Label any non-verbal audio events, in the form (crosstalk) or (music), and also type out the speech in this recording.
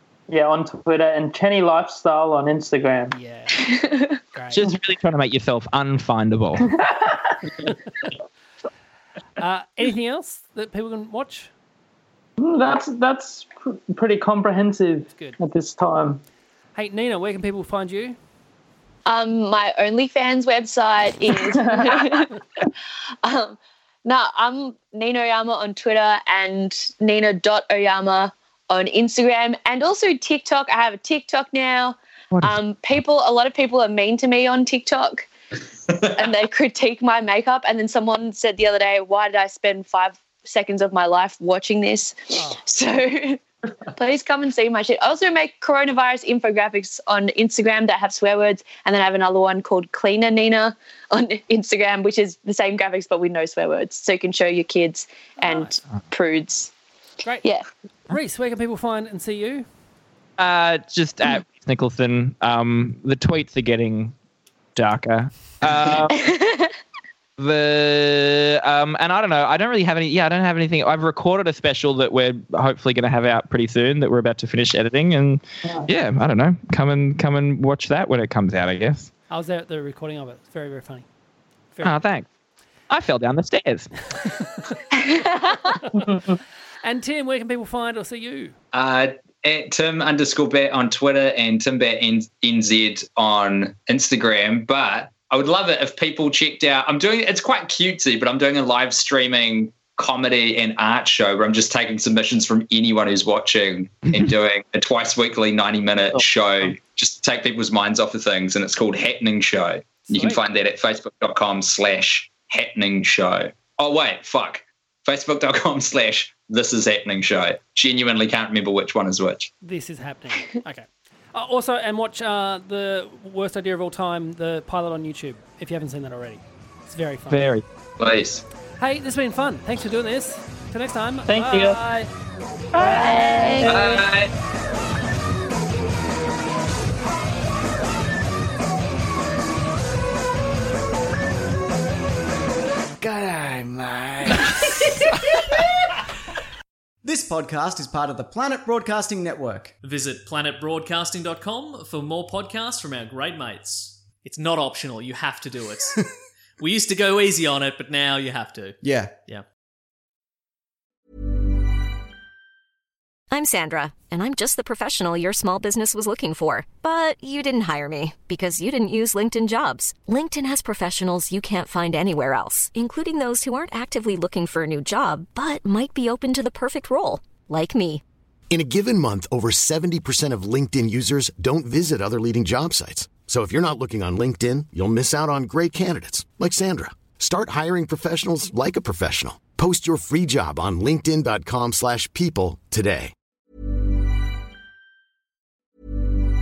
Yeah, on Twitter and Chenny Lifestyle on Instagram. Yeah. (laughs) Great. Just really trying to make yourself unfindable. (laughs) uh, anything else that people can watch? Mm, That's that's pr- pretty comprehensive good. at this time. Hey, Nina, where can people find you? Um, my OnlyFans website is. (laughs) um, no, I'm Nina Oyama on Twitter and Nina.oyama on Instagram and also TikTok. I have a TikTok now. Um, people, a lot of people are mean to me on TikTok (laughs) and they critique my makeup. And then someone said the other day, why did I spend five seconds of my life watching this? (laughs) So please come and see my shit. I also make coronavirus infographics on Instagram that have swear words. And then I have another one called Cleaner Nina on Instagram, which is the same graphics but with no swear words. So you can show your kids and prudes. Great. Yeah. Rhys, where can people find and see you? Uh, just at Rhys Nicholson. Um, the tweets are getting darker. Um, (laughs) the um, and I don't know. I don't really have any. Yeah, I don't have anything. I've recorded a special that we're hopefully going to have out pretty soon. That we're about to finish editing, and yeah, I don't know. Come and come and watch that when it comes out. I guess. I was there at the recording of it. It's very, very funny. Very Oh, thanks. I fell down the stairs. (laughs) (laughs) And Tim, where can people find or see you? Uh, at Tim underscore batt on Twitter and Tim batt NZ on Instagram. But I would love it if people checked out. I'm doing it's quite cutesy, but I'm doing a live streaming comedy and art show where I'm just taking submissions from anyone who's watching (laughs) and doing a twice weekly 90 minute show just to take people's minds off of things. And it's called Happening Show. You can find that at facebook.com slash happening show. Oh, wait, fuck. Facebook.com slash this is happening show. Genuinely can't remember which one is which. This is happening. (laughs) Okay. Uh, also, and watch uh, the worst idea of all time, the pilot on YouTube, if you haven't seen that already. It's very fun. Very. Please. Hey, this has been fun. Thanks for doing this. Till next time. Thank you. Bye. Bye. (laughs) This podcast is part of the Planet Broadcasting Network. Visit planetbroadcasting.com for more podcasts from our great mates. It's not optional, you have to do it. (laughs) we used to go easy on it, but now you have to. Yeah. Yeah. I'm Sandra, and I'm just the professional your small business was looking for. But you didn't hire me because you didn't use LinkedIn jobs. LinkedIn has professionals you can't find anywhere else, including those who aren't actively looking for a new job but might be open to the perfect role, like me. In a given month, over 70% of LinkedIn users don't visit other leading job sites. So if you're not looking on LinkedIn, you'll miss out on great candidates like Sandra. Start hiring professionals like a professional. Post your free job on linkedin.com/people today.